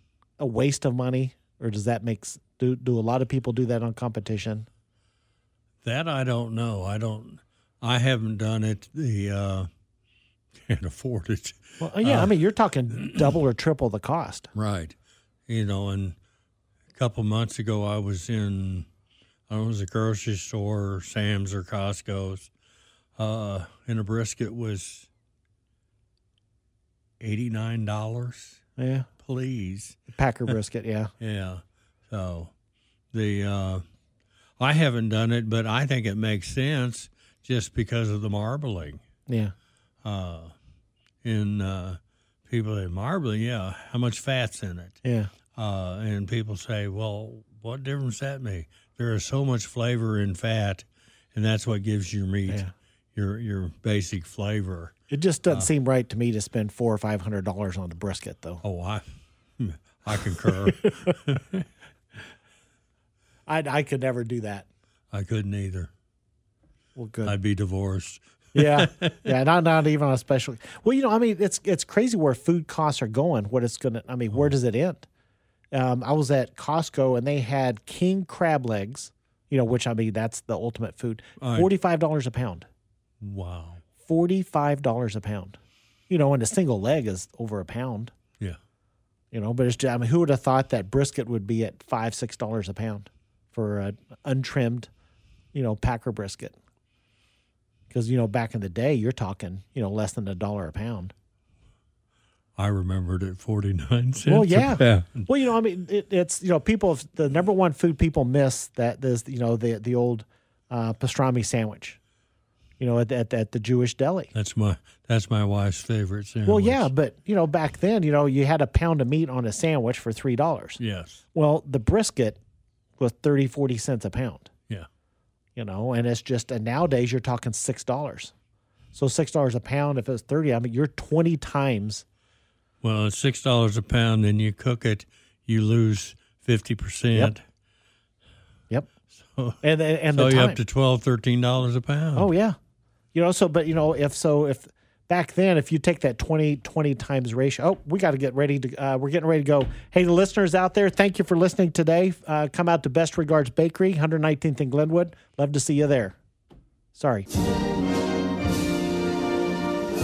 a waste of money, or does that make s- do do a lot of people do that on competition? That I don't know. I don't. I haven't done it. The uh, can't afford it. Well, yeah, I mean you're talking double or triple the cost. Right. You know, and a couple months ago, I was in, I don't know, it was a grocery store, or Sam's or Costco's, uh, and a brisket was $89. Yeah, Please. Packer brisket. Yeah, Yeah. So the, uh, I haven't done it, but I think it makes sense just because of the marbling. yeah, Uh, in uh, people say marbling, yeah, how much fat's in it? yeah. Uh, and people say, well, what difference that make? There is so much flavor in fat, and that's what gives your meat Yeah. your your basic flavor. It just doesn't seem right to me to spend four or five hundred dollars on the brisket, though. Oh, I I concur. I I could never do that. I couldn't either. Well, good. I'd be divorced. yeah, yeah, not not even on a special. Well, you know, I mean, it's it's crazy where food costs are going. What it's gonna. I mean, where does it end? Um, I was at Costco and they had king crab legs. You know, which I mean, that's the ultimate food. Forty five dollars a pound. Wow. Forty five dollars a pound. You know, and a single leg is over a pound. Yeah. You know, but it's just, I mean, who would have thought that brisket would be at five six dollars a pound for a untrimmed, you know, Packer brisket? Because you know, back in the day, you're talking, you know, less than a dollar a pound. I remembered at forty nine cents. Well, a yeah. pound. Well, you know, I mean, it, it's you know, people the number one food people miss that is you know the the old uh, pastrami sandwich, you know, at, at at the Jewish deli. That's my that's my wife's favorite sandwich. Well, yeah, but you know, back then, you know, you had a pound of meat on a sandwich for three dollars. Yes. Well, the brisket was 30, 40 cents a pound. Yeah. You know, and it's just and nowadays you're talking six dollars. So six dollars a pound. If it's thirty, I mean, you're twenty times. Well, it's six dollars a pound, and you cook it, you lose fifty percent. Yep. yep. So, And and, and so you time. up to twelve, thirteen dollars a pound. Oh yeah. You know, so but you know, if so if back then if you take that 20 20 times ratio, oh, we got to get ready to uh, we're getting ready to go. Hey, the listeners out there, thank you for listening today. Uh, come out to Best Regards Bakery, 119th in Glenwood. Love to see you there. Sorry.